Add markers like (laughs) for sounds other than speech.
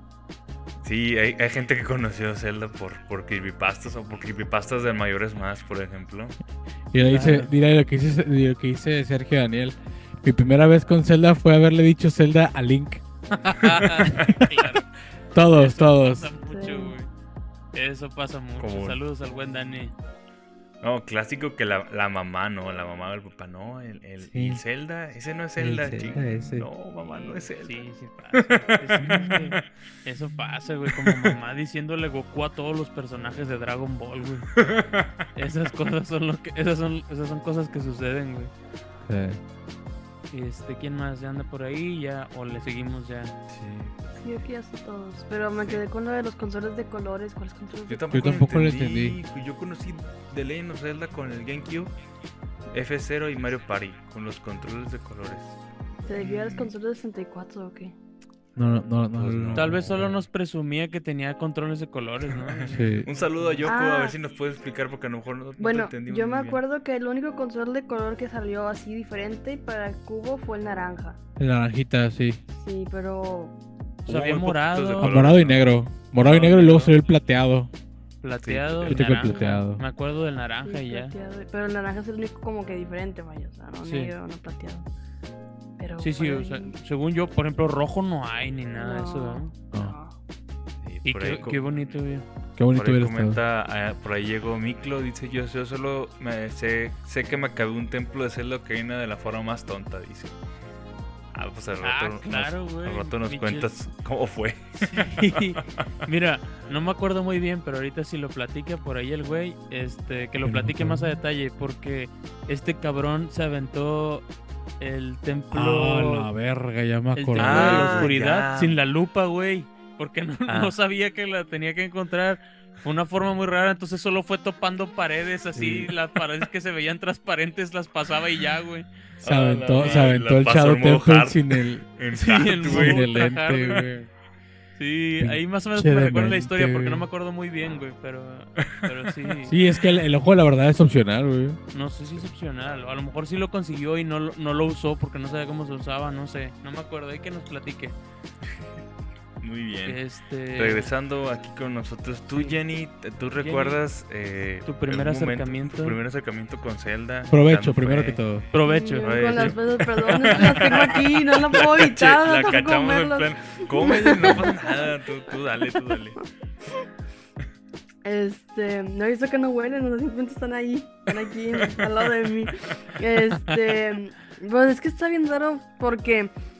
Sí, hay, hay gente que conoció Zelda por, por creepypastas o por creepypastas del Mayores Más, por ejemplo. Y le dice, mira lo que dice, lo que dice Sergio Daniel. Mi primera vez con Zelda fue haberle dicho Zelda a Link. claro. (laughs) (laughs) Todos, Eso todos. pasa mucho, Sí. güey. Eso pasa mucho. Saludos al buen Dani. No, clásico que la, la mamá, no, la mamá del papá, no, el, el, Sí. el Zelda, ese no es El Zelda, Zelda chico. ese. No, mamá, no es Zelda. Sí, sí pasa. Eso pasa, güey. Como mamá diciéndole Goku a todos los personajes de Dragon Ball, güey. (laughs) Esas cosas son lo que. Esas son, esas son cosas que suceden, güey. Sí. Este, ¿quién más ya anda por ahí? Ya, o le seguimos ya. Sí. Sí, yo aquí ya sé todos. Pero me quedé con lo de los consoles de colores. ¿Cuáles consoles de Yo tampoco, tampoco lo lo entendí. Yo conocí The Legend of Zelda con el GameCube, F0 y Mario Party, con los controles de colores. ¿Se debió a los consoles de 64 o qué? No, no, no. Pues no. no. Tal vez solo nos presumía que tenía controles de colores, ¿no? (laughs) Sí. Un saludo a Yoko, a Ah. ver si nos puede explicar porque a lo mejor no, Bueno, entendimos yo me bien. acuerdo que el único control de color que salió así diferente para el cubo fue el naranja. El naranjita, sí. Sí, pero O sea, había morado, Ah, color. morado y negro. Morado y negro y luego salió el plateado. plateado, Sí, el naranja. plateado. Me acuerdo del naranja sí, y ya. plateado, Pero el naranja es el único como que diferente, vaya, o sea, no Sí. negro, no plateado. Pero Sí, sí, o sea, según yo, por ejemplo, rojo no hay ni nada de eso, No. Sí, Y qué, bonito, güey. qué bonito Por ahí comenta, ah, por ahí llegó Miklo, dice yo, yo solo me sé, sé que me acabé un templo de Zelda Ocarina de la forma más tonta, dice. Ah, pues al rato, Ah, nos- claro, güey. al rato nos cuentas cómo fue. Sí. (laughs) Mira, no me acuerdo muy bien, pero ahorita si lo platica por ahí el güey, este, que lo no platique más a detalle, porque este cabrón se aventó el templo, Ah, la verga, ya me el acordé. templo de Ah, la oscuridad ya. sin la lupa, güey, porque no, Ah. no sabía que la tenía que encontrar. Fue una forma muy rara, entonces solo fue topando paredes así, Sí. las paredes que se veían transparentes las pasaba y ya, güey. Se Ah, la aventó, se aventó la el Shadow Temple sin el, en güey. sin el lente, güey. Sí, ahí más o menos me recuerdo la historia porque no me acuerdo muy bien, güey, pero, pero sí. (laughs) Sí, es que el, el ojo de la verdad es opcional, güey. No sé si es opcional. o A lo mejor sí lo consiguió y no, lo- no lo usó porque no sabía cómo se usaba, no sé. No me acuerdo. Hay que nos platique. Muy bien. Este. Regresando aquí con nosotros, tú Sí. Jenny, ¿tú recuerdas eh, Tu primer algún momento- acercamiento. tu primer acercamiento con Zelda? Provecho, ¿Cuándo primero fue? que todo. Provecho. Ay, con sí. las (laughs) cosas, perdón, las tengo aquí, no las puedo evitar, la cachamos en plan, cómele, no pasa nada, tú, tú dale, tú dale. Este, no he visto que no huelen, no simplemente están ahí, están aquí al lado de mí. Este, pues es que está bien raro porque